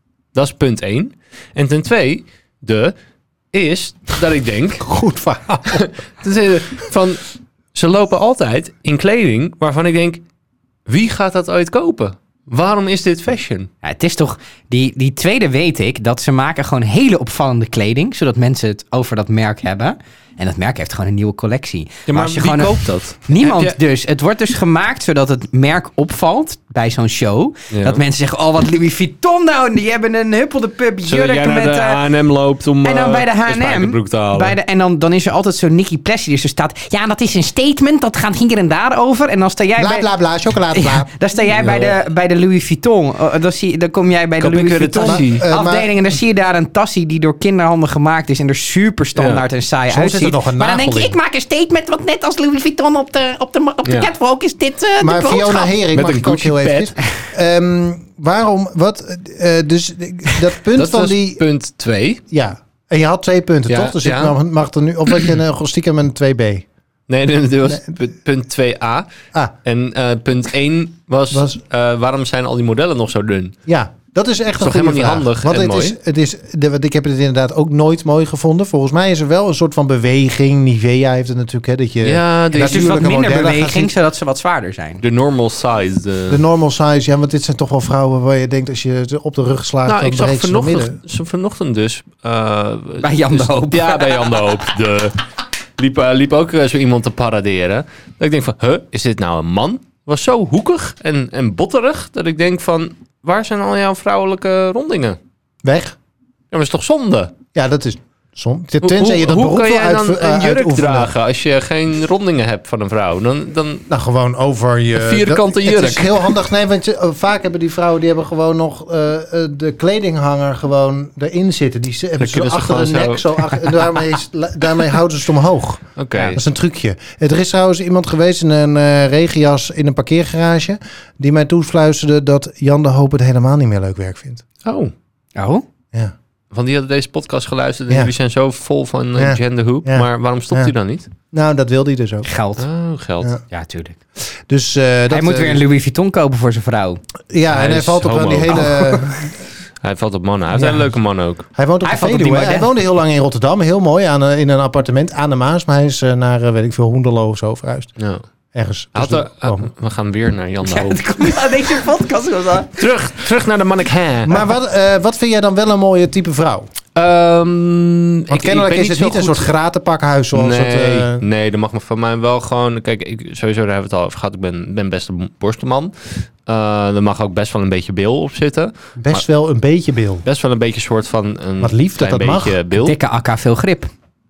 Dat is punt één. En ten tweede, is dat ik denk... Goed verhaal. ten tweede, van, ze lopen altijd in kleding waarvan ik denk... Wie gaat dat ooit kopen? Waarom is dit fashion? Ja, het is toch, die, die tweede weet ik, dat ze maken gewoon hele opvallende kleding, zodat mensen het over dat merk hebben. En dat merk heeft gewoon een nieuwe collectie. maar als je wie gewoon een- koopt dat? Niemand Heb je- dus. Het wordt dus gemaakt zodat het merk opvalt bij zo'n show. Ja. Dat mensen zeggen, oh wat Louis Vuitton nou, die hebben een huppelde pub Zodat jurk jij naar met... eh, de H&M loopt om en dan eh, bij de een H&M, spijkerbroek te halen. bij de- en dan, dan is er altijd zo'n Nicky Plessy die er staat. Ja, dat is een statement, dat gaat hier en daar over. En dan sta jij Bla bij... bla bla, chocolade bla. Ja, daar sta jij bij, de, bij de Louis Vuitton. Oh, dan, zie, dan kom jij bij de Koop ik Louis weer de Vuitton tassie? Maar, eh, afdeling en dan zie je daar een tassie die door kinderhanden gemaakt is en er super standaard Ja. en saai Soms zit er uitziet. nog een maar dan denk je, nagel in. ik maak een statement, want net als Louis Vuitton op de, op de, op de Ja. catwalk is dit eh, Maar de boodschap. Fiona Hering, Met mag een ik ook heel Gucci-pet. even. Ehm, waarom, wat, eh, dus dat punt Dat van was die... punt twee. Ja. En je had twee punten, Ja, toch? Dus ja. ik mag- mag er nu... Of dat je een eh, stiekem een 2B. Nee, nee, dit was pu- punt 2a. Ah, En eh, punt 1 was, Was- eh, waarom zijn al die modellen nog zo dun? ja. Dat is echt toch een goede helemaal niet vraag. handig Want en het mooi? is, het is, de, want ik heb het inderdaad ook nooit mooi gevonden. Volgens mij is er wel een soort van beweging. Nivea heeft het natuurlijk, hè, dat je Ja, de, Dus is dus wat natuurlijke minder modellen gaat zien. beweging, zodat ze wat zwaarder zijn. de normal size. eh. de- de normal size. Ja, want dit zijn toch wel vrouwen waar je denkt als je ze op de rug slaat, nou, dan ik zag breekt ze naar vanochtend, midden. zo vanochtend dus... eh, Bij Jan dus- de Hoop. Ja, bij Jan de Hoop. De, liep, eh, liep ook eh, zo iemand te paraderen. Dat ik denk van, huh, is dit nou een man? Was zo hoekig en, en botterig dat ik denk van... Waar zijn al jouw vrouwelijke rondingen? Weg. Ja, maar is toch zonde? Ja, dat is soms. Hoe- Tenzij je dat hoe, beroep hoe kan wil jij dan uitvo- eh, een jurk uitoefenen. dragen als je geen rondingen hebt van een vrouw? Dan, dan, Nou, gewoon over je... Een vierkante dat- Het jurk. is heel handig. Nee, want je- eh, vaak hebben die vrouwen... die hebben gewoon nog eh, eh, de kledinghanger gewoon erin zitten. Die ze, hebben ze kunnen ze achter hun dus gewoon nek. zo- Zo achter, en daarmee, is- la- daarmee houden ze het omhoog. Oké. Ja, dat is een trucje. Er is trouwens iemand geweest in een eh, regenjas in een parkeergarage... die mij toefluisterde dat Jan de Hoop het helemaal niet meer leuk werk vindt. Oh. Oh? Ja. Want die hadden deze podcast geluisterd en Ja. jullie zijn zo vol van Ja. eh, genderhoek. Ja. Maar waarom stopt Ja. hij dan niet? Nou, dat wilde hij dus ook. Geld. Oh, geld. Ja. Ja, tuurlijk. Dus, eh, dat, Hij moet eh, weer een Louis Vuitton kopen voor zijn vrouw. Ja, Hij en hij is valt op aan die hele... homo. Oh. Hij valt op mannen. Hij Ja. heeft een leuke man ook. Hij woont op Hij de valt op die Veluwe. markt, Hij hè? woonde heel lang in Rotterdam. Heel mooi aan, een- in een appartement aan de Maas. Maar hij is eh, naar, eh, weet ik veel, Hoenderlo of zo verhuisd. Ja. Ergens. Hij Had Dus er- eh, dat kwam. we oh. gaan weer naar Jan de Hoop. Het komt aan deze podcast gewoon aan. terug, terug naar de mannek. hè. maar wat, eh, wat vind jij dan wel een mooie type vrouw? Ehm, ik- ik Want kennelijk ben is het zo niet een goed- soort gratenpakhuis. Zoals nee, dat, eh, nee, dat mag me van mij wel gewoon. Kijk, ik, sowieso daar hebben we het al over gehad. Ik ben, ben best een borstelman. Eh er mag ook best wel een beetje bil op zitten. best maar- wel een beetje bil. Best wel een beetje soort van een Wat lief dat klein dat beetje mag. bil. Dikke akka, veel grip.